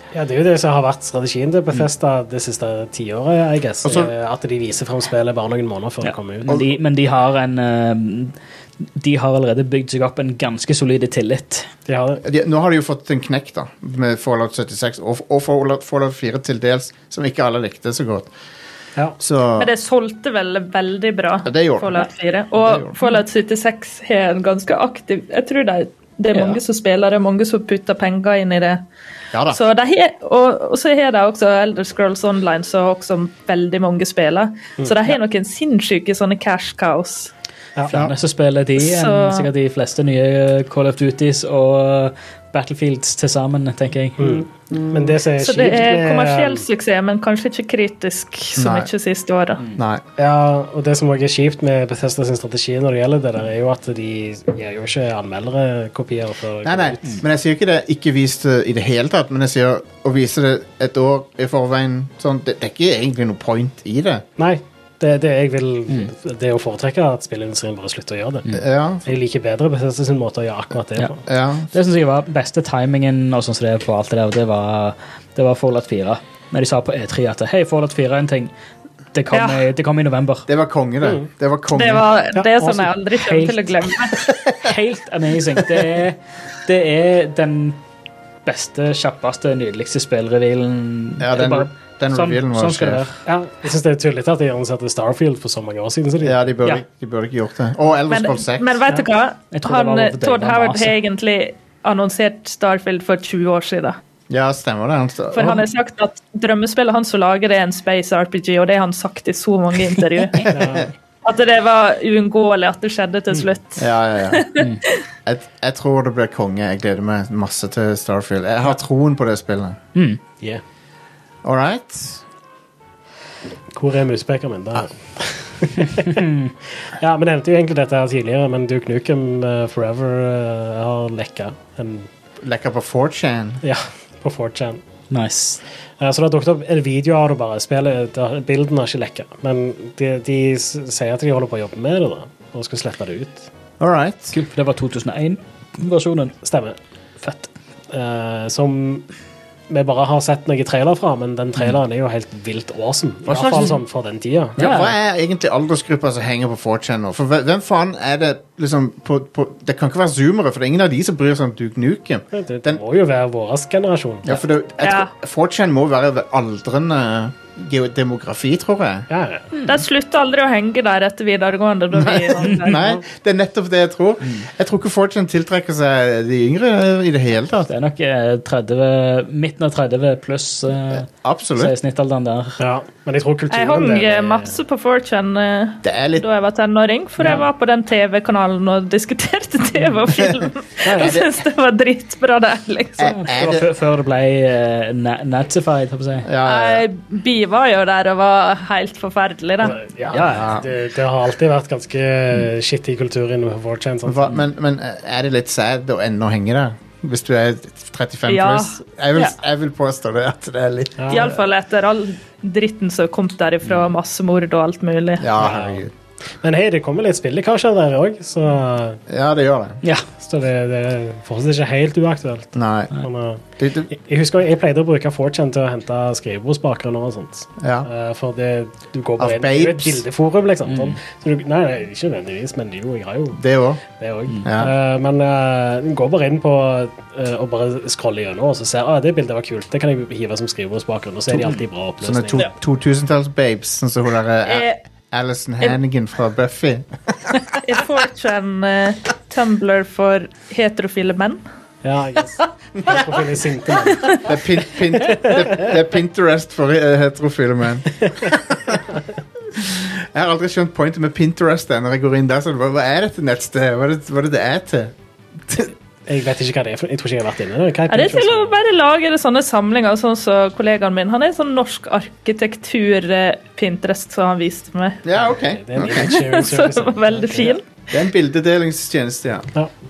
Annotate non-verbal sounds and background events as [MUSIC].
Ja, Det er jo det som har vært strategien til Bethesda det siste tiåret. I guess, Mm. Og så- er at de viser fram spillet bare noen måneder før Ja. det kommer ut. Men, de, men de har en eh, De har allerede bygd seg opp en ganske solid tillit. De har det. De, nå har de jo fått en knekk da med Fallout 76 og, og Fallout, Fallout 4 til dels, som ikke alle likte så godt. Ja. Så Men det solgte vel veldig bra, Ja, det gjorde Fallout 4. det Og gjorde det. Fallout 76 har en ganske aktiv Jeg tror det, det er Ja. mange som spiller, det er mange som putter penger inn i det. ja da. Så de har, og, og så har de også Elder Scrolls Online, som også veldig mange spiller. Så de har noen sinnssyke sånne cash cows. Flere som spiller de enn Så- sikkert de fleste nye eh, Call of Duties og eh, Battlefields til sammen, tenker jeg. Men det som er Så kjipt det er med- kommersiell suksess, men kanskje ikke kritisk så Nei. mye siste året. Nei. Ja, og det som også er kjipt med Bethesda sin strategi når det gjelder det der, er jo at de gir jo ikke anmeldere kopier før det Nei, nei, kommer ut. men jeg sier ikke det er ikke vist det i det hele tatt, men jeg sier å vise det et år i forveien sånn, det, det er ikke egentlig noe point i det. Nei, det, det jeg vil Mm. Det er å foretrekke at spillindustrien bare slutter å gjøre det. Ja. Jeg liker bedre Bethesda sin måte å gjøre akkurat det Ja. på. Mm. ja. Det synes jeg var beste timingen og sånn som det er på alt det der, det var, det var Fallout 4. Når de sa på E3 at hei, Fallout 4 er en ting. Det kom, Ja. i, det kom i november. Det var konge, det. Det var konge. Mm. Det, var, det er Ja, sånn jeg altså, aldri kommer til å glemme. Helt amazing. Det er, det er den beste, kjappeste, nydeligste spillrevealen. Ja, Det er den- den revealen var sånn skal det sjef. være. Ja, jeg syns det er tullete at de annonserte Starfield for så mange år siden. Så de, Ja, de burde, Ja. de burde ikke gjort det. Og Elvis Men, Paul 6. men vet du hva? Jeg tror det Han, var overdrevet Todd av Howard maset. har egentlig annonsert Starfield for 20 år siden. ja, stemmer det. Han står- For han har sagt at drømmespillet han som lager, det er en space RPG, og det har han sagt i så mange intervju. [LAUGHS] At det var uunngåelig at det skjedde til slutt. Ja, ja, ja. Mm. Jeg, jeg tror det blir konge. Jeg gleder meg masse til Starfield. Jeg har troen på det spillet. Mm. yeah. All right. Hvor er muspekeren min? Der. [LAUGHS] ja, vi nevnte jo egentlig dette her tidligere, men Duke Nukem eh, Forever eh, har lekka en, Lekker på 4chan. ja, på 4chan. Nice. Eh, Så det har dukket opp en video av det bare. Spillet, det har- bilden har ikke lekka. Men de, de s- sier at de holder på å jobbe med det da, og skal slippe det ut. All right. Kult, for det var 2001-versjonen. Stemmer. Fett. Eh, som vi bare har sett noen trailer fra, men den traileren er jo helt vilt awesome. I Hva hvert fall slags- sånn for den tida. Ja, Ja. hva er egentlig aldersgruppa som henger på 4chan nå? For hve- hvem faen er det liksom på, på, Det kan ikke være zoomere, for det er ingen av de som bryr seg om Duke Nukem. Det, det Den- må jo være vår generasjon. Ja, for det, jeg Ja. tror- 4chan må være ved aldrende geo- demografi, tror jeg. Ja, ja. Mm. De slutta aldri å henge der etter videregående. Da vi Nei, det er nettopp det jeg tror. Jeg tror ikke 4chan tiltrekker seg de yngre i det hele tatt. Det er nok eh, 30, midten av 30 pluss eh, Absolutt. sier snittalderen der. Ja, men jeg tror kulturen Jeg hang der eh, er- masse på 4chan eh, Det er litt da jeg var tenåring, for jeg var på den TV-kanalen og diskuterte [LAUGHS] TV og film. Jeg syns det var dritbra der, liksom. Er, Det er var det før, før det ble eh, na nazified, holdt jeg på å ja, si. ja, ja. Nei, Eh, Bi var jo der og var helt forferdelig, da. Ja, ja. Det, det har alltid vært ganske shitty kultur inne på 4chan. Sånn. Hva, men, men er det litt sad å ennå henge der? Hvis du er 35 Ja. pluss? Jeg vil, Ja. jeg vil påstå det. at det er litt Ja, Iallfall etter all dritten som kom derifra, massemord og alt mulig. Ja, herregud. Men hei, det kommer litt spilllekkasjer der òg, så, Ja, det gjør det. Ja. så det, det er fortsatt ikke helt uaktuelt. Nei. Men, uh, Det, det, jeg- jeg husker jeg pleide å bruke 4chan til å hente skrivebordsbakgrunner og sånt. ja. Eh, for det, du går Av bare inn det er jo et babes. Mm. bildeforum, liksom. Sånn. Så du, nei, nei, ikke nødvendigvis, men jo, jeg har jo det òg. det òg. Ja. men eh, du går bare inn på eh, og bare scroller gjennom og så ser ah, det bildet var kult. Det kan jeg hive som skrivebordsbakgrunn, og så er de alltid i bra Sånne oppløsning. to- 2000-talls-babes, sånn som hun der eh, Er, Alison Hannigan fra Buffy. er 4chan eh, Tumblr for heterofile menn? Ja, jeg yes. Profil er sinte menn. Det er, pin, pin, det, det er Pinterest for eh, heterofile menn. Jeg har aldri skjønt pointet med Pinterest. Der, når jeg går inn der, så er det bare, Hva er dette nettstedet? Hva er det, hva er det det er til? Jeg vet ikke hva det er, for jeg tror ikke sånn. jeg har vært inne. Hva Ja, det er til å Pinterest? bare lage det sånne samlinger, sånn som kollegaen min. Han er sånn norsk arkitektur-pinterest, som han viste meg. Ja, ok. Det er en Ok. image sharing [LAUGHS] Så det service. var veldig fin. Det er en bildedelingstjeneste, ja. Ja.